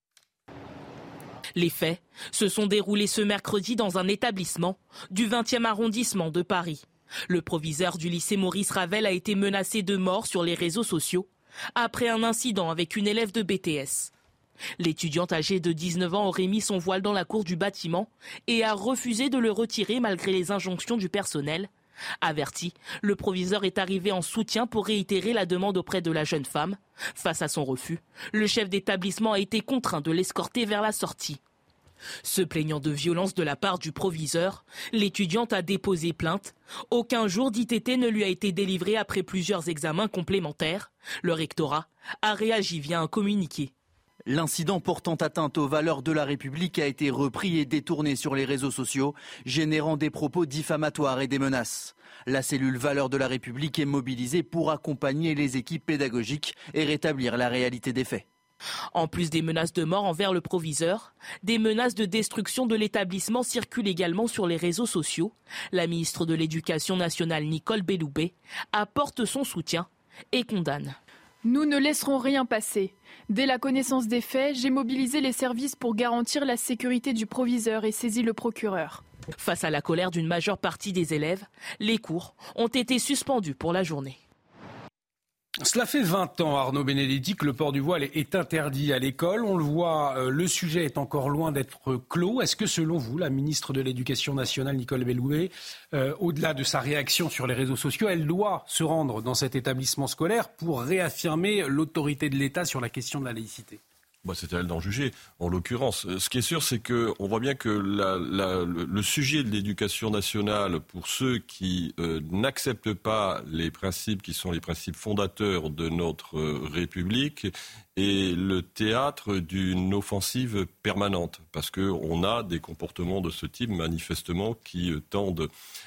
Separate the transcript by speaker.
Speaker 1: Les faits se sont déroulés ce mercredi dans un établissement du 20e arrondissement de Paris. Le proviseur du lycée Maurice Ravel a été menacé de mort sur les réseaux sociaux après un incident avec une élève de BTS. L'étudiante âgée de 19 ans aurait mis son voile dans la cour du bâtiment et a refusé de le retirer malgré les injonctions du personnel. Averti, le proviseur est arrivé en soutien pour réitérer la demande auprès de la jeune femme. Face à son refus, le chef d'établissement a été contraint de l'escorter vers la sortie. Se plaignant de violence de la part du proviseur, l'étudiante a déposé plainte. Aucun jour d'ITT ne lui a été délivré après plusieurs examens complémentaires. Le rectorat a réagi via un communiqué.
Speaker 2: L'incident portant atteinte aux valeurs de la République a été repris et détourné sur les réseaux sociaux, générant des propos diffamatoires et des menaces. La cellule Valeurs de la République est mobilisée pour accompagner les équipes pédagogiques et rétablir la réalité des faits.
Speaker 1: En plus des menaces de mort envers le proviseur, des menaces de destruction de l'établissement circulent également sur les réseaux sociaux. La ministre de l'Éducation nationale Nicole Belloubet apporte son soutien et condamne.
Speaker 3: Nous ne laisserons rien passer. Dès la connaissance des faits, j'ai mobilisé les services pour garantir la sécurité du proviseur et saisi le procureur.
Speaker 1: Face à la colère d'une majeure partie des élèves, les cours ont été suspendus pour la journée.
Speaker 4: Cela fait 20 ans, Arnaud Benedetti, que le port du voile est interdit à l'école. On le voit, euh, le sujet est encore loin d'être clos. Est-ce que, selon vous, la ministre de l'Éducation nationale, Nicole Bellouet, euh, au-delà de sa réaction sur les réseaux sociaux, elle doit se rendre dans cet établissement scolaire pour réaffirmer l'autorité de l'État sur la question de la laïcité?
Speaker 5: Bah, c'est à elle d'en juger. En l'occurrence, euh, ce qui est sûr, c'est qu'on voit bien que le, sujet de l'éducation nationale, pour ceux qui euh, n'acceptent pas les principes qui sont les principes fondateurs de notre euh, République, est le théâtre d'une offensive permanente, parce qu'on a des comportements de ce type, manifestement, qui tendent